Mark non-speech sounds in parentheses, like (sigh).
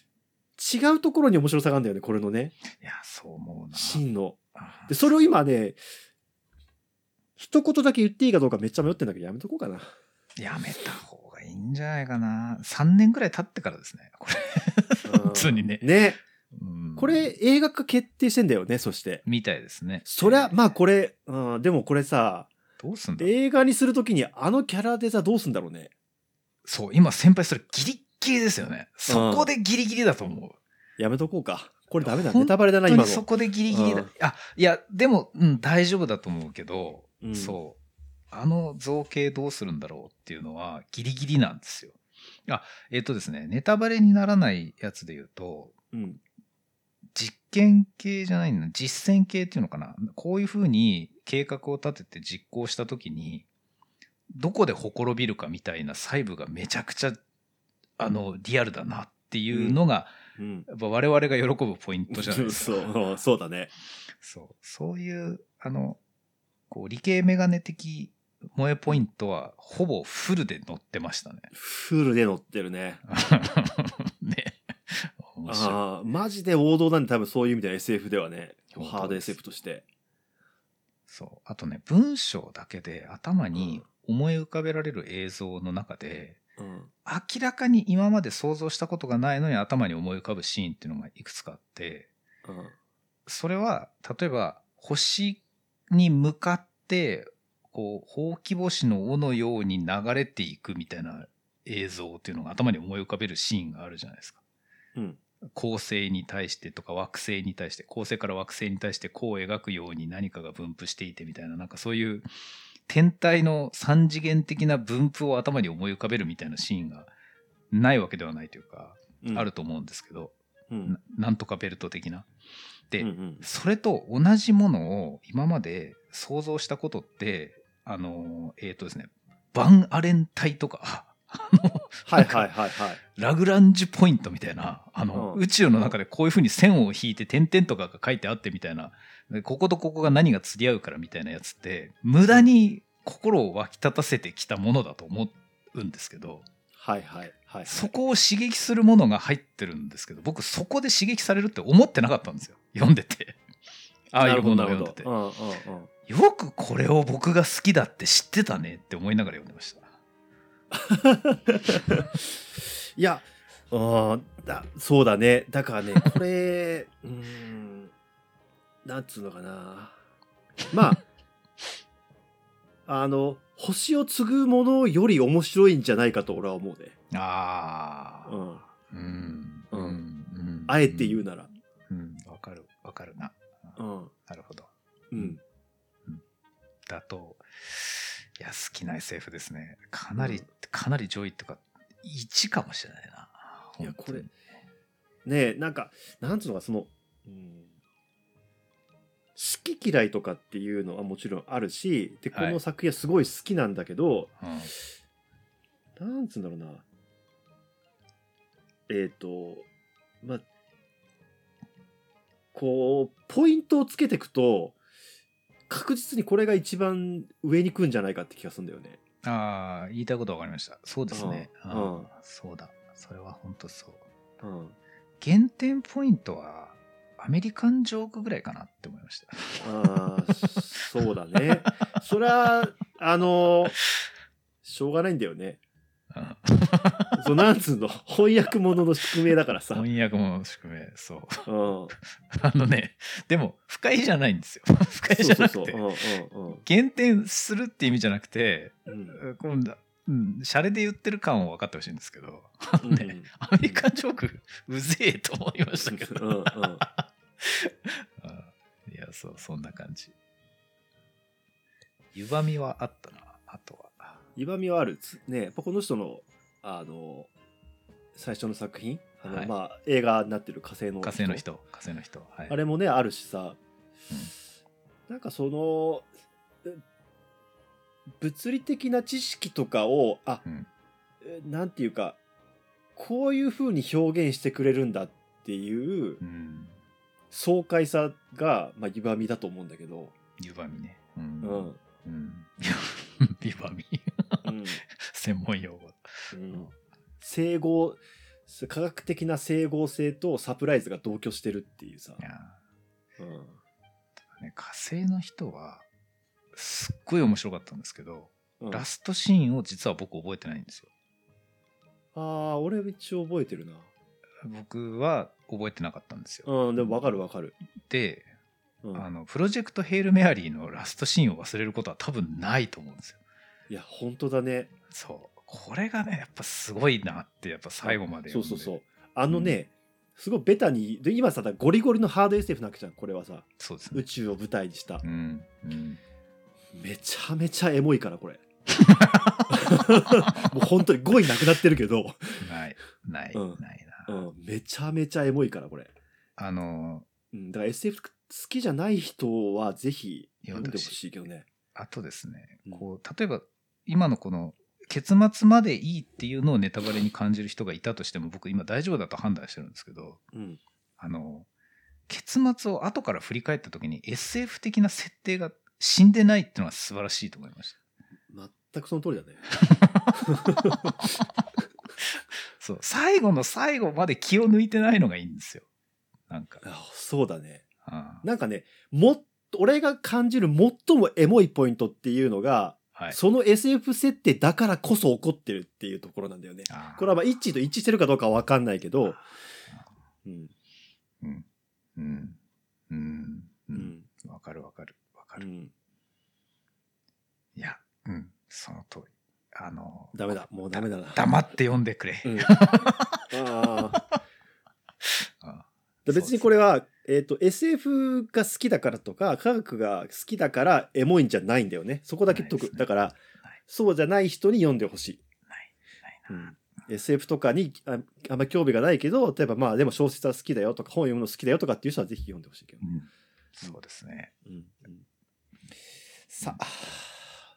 違うところに面白さがあるんだよね、これのね、いや、そう思うな。真の。あで、それを今ね、一言だけ言っていいかどうかめっちゃ迷ってんだけど、やめとこうか (laughs) な。やめた方がいいんじゃないかな。3年ぐらい経ってからですね、これ。普通にねね。うんこれ、映画化決定してんだよね、そして。みたいですね。そりゃ、まあれ。これ、うん、でもこれさ、どうすんだろう映画にするときにあのキャラでさ、どうすんだろうね。そう、今先輩それギリッギリですよね。そこでギリギリだと思う。やめとこうか。これダメだ、本当にネタバレだな、本今当にその。こでギリギリだ。うんあ、いや、でも、うん、大丈夫だと思うけど、うんそう。あの造形どうするんだろうっていうのはギリギリなんですよ。あ、えっ、とですね、ネタバレにならないやつで言うと、うん。実験系じゃないな実践系っていうのかなこういうふうに計画を立てて実行した時にどこでほころびるかみたいな細部がめちゃくちゃあのリアルだなっていうのが、うん。やっぱ我々が喜ぶポイントじゃないですか。 (laughs) そう、そうだね。そうそういうあのこう理系メガネ的萌えポイントはほぼフルで乗ってましたね。 (laughs) フルで乗ってるね。ね面白いああ、マジで王道なんで多分そういう意味では SF ではね王道で、すハード SF として。そう。あとね、文章だけで頭に思い浮かべられる映像の中で、うん。明らかに今まで想像したことがないのに頭に思い浮かぶシーンっていうのがいくつかあって、うんそれは、例えば、星に向かって、こう、ほうき星の尾のように流れていくみたいな映像っていうのが頭に思い浮かべるシーンがあるじゃないですか。うん。恒星に対してとか惑星に対して恒星から惑星に対してこう描くように何かが分布していてみたいななんかそういう天体の三次元的な分布を頭に思い浮かべるみたいなシーンがないわけではないというか、うんある。と思うんですけどうんな。なんとかベルト的な。で、うんうんそれと同じものを今まで想像したことってあのえっ、とですねバンアレン体とかあのはいはいはいはい。ラグランジュポイントみたいな、あの、うん宇宙の中でこういう風に線を引いて点々とかが書いてあってみたいな、でこことここが何が釣り合うからみたいなやつって、無駄に心を湧き立たせてきたものだと思うんですけど、はいはいはい。そこを刺激するものが入ってるんですけど、僕そこで刺激されるって思ってなかったんですよ。読んでて。ああ (laughs) ないうるほもどのなをる読ほどんでて。。うんうんうん。よくこれを僕が好きだって知ってたねって思いながら読んでました。いや、あーだそうだねだから (laughs) ねこれうーんなんつうのかなま (laughs) ああの星を継ぐものより面白いんじゃないかと俺は思うね、あうあ。ん、うん。うんんあえて言うならうん。わかる。わかるな。うんなるほど。うんだと、いや、好きな SF ですね。かなり、かなり上位っていうか、1かもしれないな。いや本当にこねえなんかなんつうのかその、うん好き嫌いとかっていうのはもちろんあるしでこはのい作品はすごい好きなんだけど、うんなんつうんだろうな。えっ、と、まあ、こう、ポイントをつけていくと、確実にこれが一番上に来るんじゃないかって気がするんだよね。ああ、言いたいことわかりました。そうですね。うんあうんーそうだ。それは本当そう。うん。減点ポイントは、アメリカンジョークぐらいかなって思いました。ああ、そうだね。そりゃ、あのしょうがないんだよね。 (laughs) うんそう、なんつうの、 (laughs) 翻訳者の宿命だからさ。翻訳も宿命、そう。 (laughs) うん。あのね、でも、不快じゃない (laughs) んですよ。不快じゃなくて。そうそうそう。減点するって意味じゃなくて、うんうんうん。こんな、うん、シャレで言ってる感を分かってほしいんですけど、うんねアメリカンジョーク、 (laughs) うぜえと思いましたけど。うんうん。うんいや、そう、そんな感じ。ゆばみはあったな、あとは。歪みはあるつねやっぱこの人のあの最初の作品あの、はいまあ、映画になってる火星の火星の人、火星の人。はい、あれもねあるしさ、なんかそのえ物理的な知識とかをあ、うんえなんていうかこういう風に表現してくれるんだっていううん、爽快さが、まあ、歪みだと思うんだけど、ゆばみね。う。うん (laughs) んうん。 (laughs) ゆばみ。うん専門用語。うん整合科学的な整合性とサプライズが同居してるっていうさい、やうんーね、火星の人は、すっごい面白かったんですけど、うんラストシーンを実は僕覚えてないんですよ。ああ俺一応覚えてるな僕は覚えてなかったんですよ。うんでも分かる分かる、で、うん、あの、プロジェクトヘイルメアリーのラストシーンを忘れることは多分ないと思うんですよ。いや本当だねそう。これがね、やっぱすごいなって、やっぱ最後までそ読うんで。そうそうあのね、すごいベタにで今さだゴリゴリのハード SF なわけじゃんこれはさそうです宇ね。宙を舞台にした、うん。うん。めちゃめちゃエモいからこれ (laughs) もう本当に語彙なくなってるけど、ない、ない、うんないな。うん、めちゃめちゃエモいからこれあの、うん、だから SF 好きじゃない人はぜひ読んでほしいけどね。あとですねうん、こう、例えば、今のこの、結末までいいっていうのをネタバレに感じる人がいたとしても、僕今大丈夫だと判断してるんですけど、うん、あの、結末を後から振り返った時に SF 的な設定が死んでないっていうのは素晴らしいと思いました。全くその通りだ (laughs) ね。そう、最後の最後まで気を抜いてないのがいいんですよ。なんか。あそうだね。あなんかね、もっ俺が感じる最もエモいポイントっていうのが、あはい。その SF 設定だからこそ起こってるっていうところなんだよね。ああこれはまあ一致と一致してるかどうかは分かんないけど、うん、うん。うん。うん。う。うんん、わかるわかる。わかうる。ん、いや、うん。その通り。あの、ダメだ、もうダメだな。黙って読んでくれ。 (laughs) うん、ああ。あで別にこれは、えー、と SF が好きだからとか科学が好きだからエモいんじゃないんだよねそこだけない得、ですねだからないそうじゃない人に読んでほしいないないうん SF とかにああんまり興味がないけど例えばまあでも小説は好きだよとか本読むの好きだよとかっていう人はぜひ読んでほしいけど、うん。そうですね。うんうんさあ